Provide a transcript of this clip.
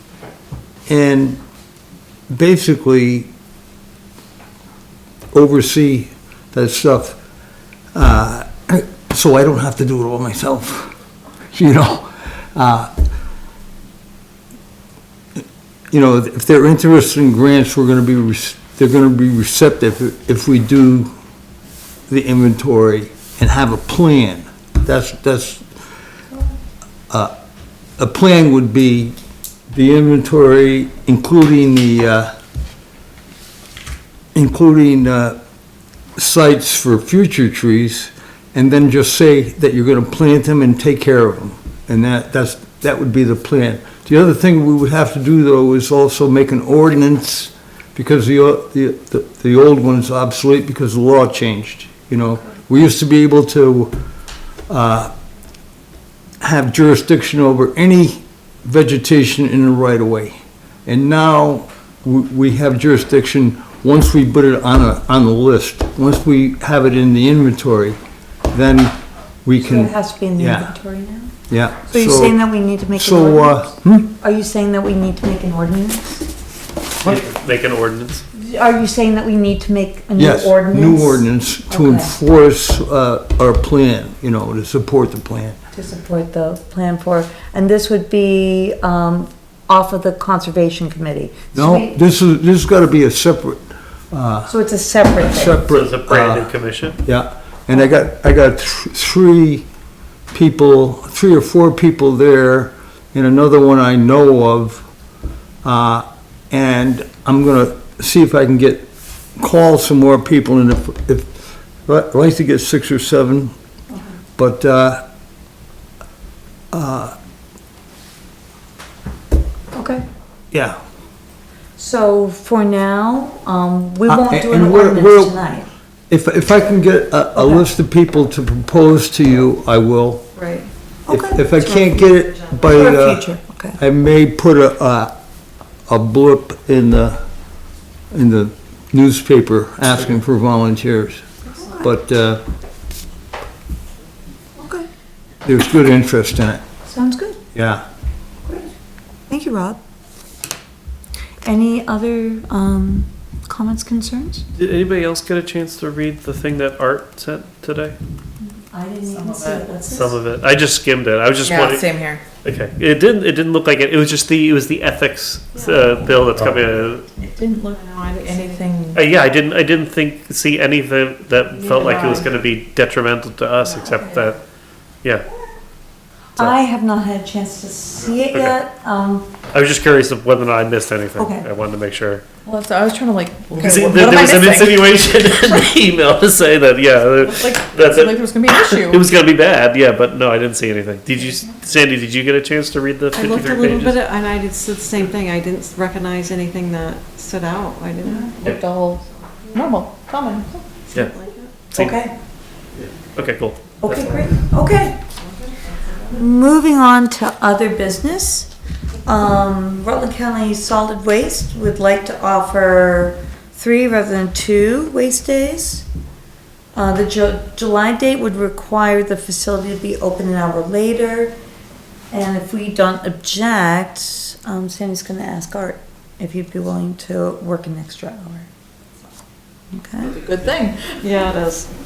And basically oversee that stuff, uh, so I don't have to do it all myself, you know? Uh, You know, if they're interested in grants, we're gonna be, rec- they're gonna be receptive if we do the inventory and have a plan. That's, that's, uh, a plan would be the inventory, including the, uh, including, uh, sites for future trees, and then just say that you're gonna plant them and take care of them. And that, that's, that would be the plan. The other thing we would have to do, though, is also make an ordinance, because the, o- the, the- the old one's obsolete because the law changed, you know? We used to be able to, uh, have jurisdiction over any vegetation in the right-of-way. And now, we, we have jurisdiction, once we put it on a, on the list, once we have it in the inventory, then we So it can, has to be in the yeah. inventory now? yeah. So you're saying that we need to make an So, uh, ordinance? hmm? Are you saying that we need to make an ordinance? Make an ordinance. Are you saying that we need to make a new Yes, ordinance? new ordinance to Okay. enforce uh, our plan, you know, to support the plan. To support the plan for, and this would be, um, off of the conservation committee? So No, we- this is, this has got to be a separate, So it's a separate thing? So it's separate, a brand uh, new commission. yeah. And I got, I got th- three people, three or four people there, and another one I know of. Uh, And I'm going to see if I can get, call some more people, and if, if, I'd like to get six or seven, but, uh, Okay. yeah. So for now, um, we Uh, won't do and an we're- we're- ordinance tonight. If, if I can get a, a Okay. list of people to propose to you, I will. Right. If, Okay. if I can't get it by, For uh, future, okay. I may put a, a, a blip in the, in the newspaper asking for volunteers. But, uh, Okay, there's good interest in it, sounds good. yeah. Thank you, Rob. Any other, um, comments, concerns? Did anybody else get a chance to read the thing that Art sent today? I didn't even see it, what's Some of it. I just skimmed it. I was just Yeah, wondering. same here. Okay. It didn't. It didn't look like it. It was just the. It was the ethics uh, bill that's coming. Uh, It didn't look anything. uh, yeah, I didn't. I didn't think see anything that felt like it was I. going to be detrimental to us, except that. Yeah, I have not had a chance to see it Okay. yet, um, I was just curious of whether or not I missed anything. Okay. I wanted to make sure. Well, so I was trying to like. Because okay, what there, am there I was an missing? insinuation in the email to say that. Yeah, It's Like, That's it it. seemed like there was gonna be an issue. It was gonna be bad, yeah, but no, I didn't see anything. Did you, Sandy? Did you get a chance to read the I looked a fifty-three little bit, pages? at- and I did, said the same thing, I didn't recognize anything that stood out, I didn't. Looked all normal, common. Yeah. See- okay, Okay. Cool. okay, great, okay. Moving on to other business, um, Rutland County Solid Waste would like to offer three rather than two waste days. Uh, the Ju- July date would require the facility to be open an hour later. And if we don't object, um, Sandy's gonna ask Art if he'd be willing to work an extra hour. Okay, Good thing. Yeah, it is.